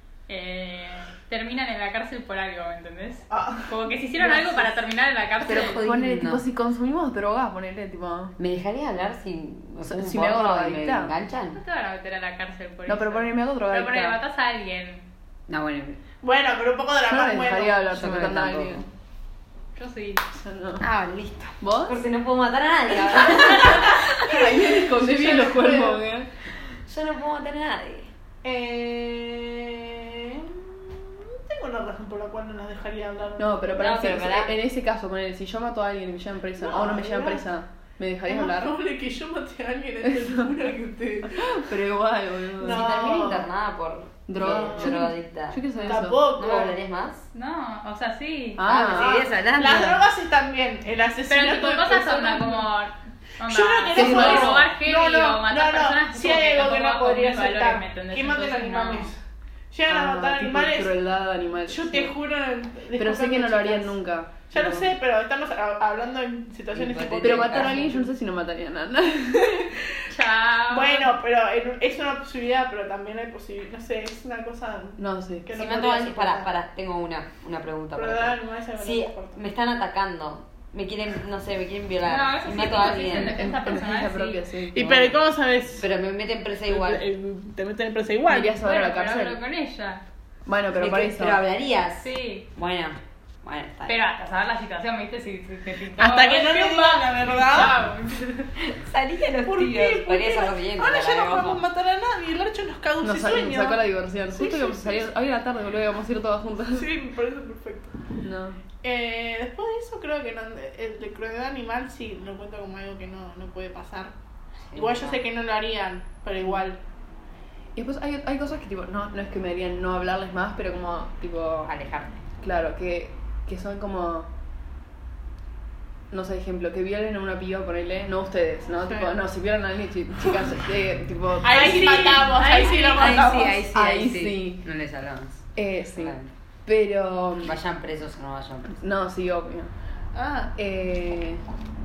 eh, terminan en la cárcel por algo, ¿me entendés? Ah. Como que si hicieron Gracias. algo para terminar en la cárcel. Pero Jodido. ponele, tipo, si consumimos drogas, ponele, tipo. ¿Me dejaría hablar si, o sea, Si un me hago porro y drogadicta. me no enganchan? te van a meter a la cárcel por No, eso. pero ponele, me hago Pero ponele, drogadicta. matás a alguien. No, bueno. Bueno, pero un poco de la Yo no más les dejaría hablar yo si me creo que matan a tampoco. alguien. Yo sí. Yo no. Ah, listo. ¿Vos? Porque no puedo matar a nadie. ahora. Escondí bien los cuerpos, yo no puedo matar a nadie. Eh, no tengo una razón por la cual no nos dejaría hablar. No, pero para No, pero pará. en ese caso, ponele, si yo mato a alguien y me llevan presa, No, o no me llevan mirá. presa, ¿me es dejarías más hablar? probable que yo mate a alguien en ternura que ustedes. Pero igual, boludo. No. Si termino internada por Droga. eh, drogadicta. Yo quiero saber eso. Tampoco. ¿No me hablarías más? No, o sea, sí. Ah, Ah, me seguirías hablando. Las drogas están bien. El asesinato. Pero tipo de cosas personas onda como. Onda, Yo no Sí, quiero no, eso. robar gente no, no, o matar no, no. personas. Si como hay algo que tampoco no va con podría mis valores, ¿me aceptar. entendés? Que maten Entonces, no. animales. Llegan a Ah, matar tipo animales. crueldad animal. Yo te juro. Pero sé que no lo harían nunca nunca. Ya lo No. sé, pero estamos a- hablando en situaciones Hipotéticas. Pero hipotéticas. matar a alguien, yo no sé si no mataría a nada. Chao. Bueno, pero en- es una posibilidad, pero también hay posibilidad. No sé, es una cosa. No sé. que si no mato a podría alguien, para, soportar. para, tengo una, una pregunta. Pero para dar ti. animales a la Si puerta. me están atacando, me quieren, no sé, me quieren No, violar eso y sí, mato tipo, a sí, se alguien, entiende. Esta persona Defensa sí. propia, sí. ¿Y pero cómo sabes? pero me meten presa Eh, igual. eh, Te meten en presa igual. Dirías- Bueno, a la pero cárcel. hablo con ella. Bueno, pero Me para que- eso. pero hablarías. Sí. Bueno, bueno, está bien. Pero hasta saber la situación, ¿viste? Si, si te pintó. Hasta que no le ¡Piumba! digan la verdad. Chao. Salí de los ¿Por tiros. qué? ¿Por Podría qué? ser lo siguiente, Ahora ya la no de podemos Gojo. matar a nadie. El archo nos causa Nos, y sa- nos sueño. sacó la diversión. Sí, Justo sí, que sí. salió- hoy a la tarde, boludo, íbamos a ir todas juntas. Sí, me parece perfecto. No. Eh, después de eso, creo que no, el de crueldad animal sí lo cuento como algo que no, no puede pasar. Igual yo sé que no lo harían, pero igual. Y después hay, hay cosas que, tipo, no, no es que me harían no hablarles más, pero como, tipo, Alejarte. claro, que, que son como, no sé, ejemplo, que violen a una piba, ponele, no ustedes, ¿no? Sí. Tipo, no, si violan a alguien, chi- chicas, eh, tipo, Ahí sí matamos, ahí sí lo matamos. Ahí sí. No les hablamos. eh, sí. Claro. Pero, Vayan presos o no vayan presos. no, sí, obvio. Ah, Eh,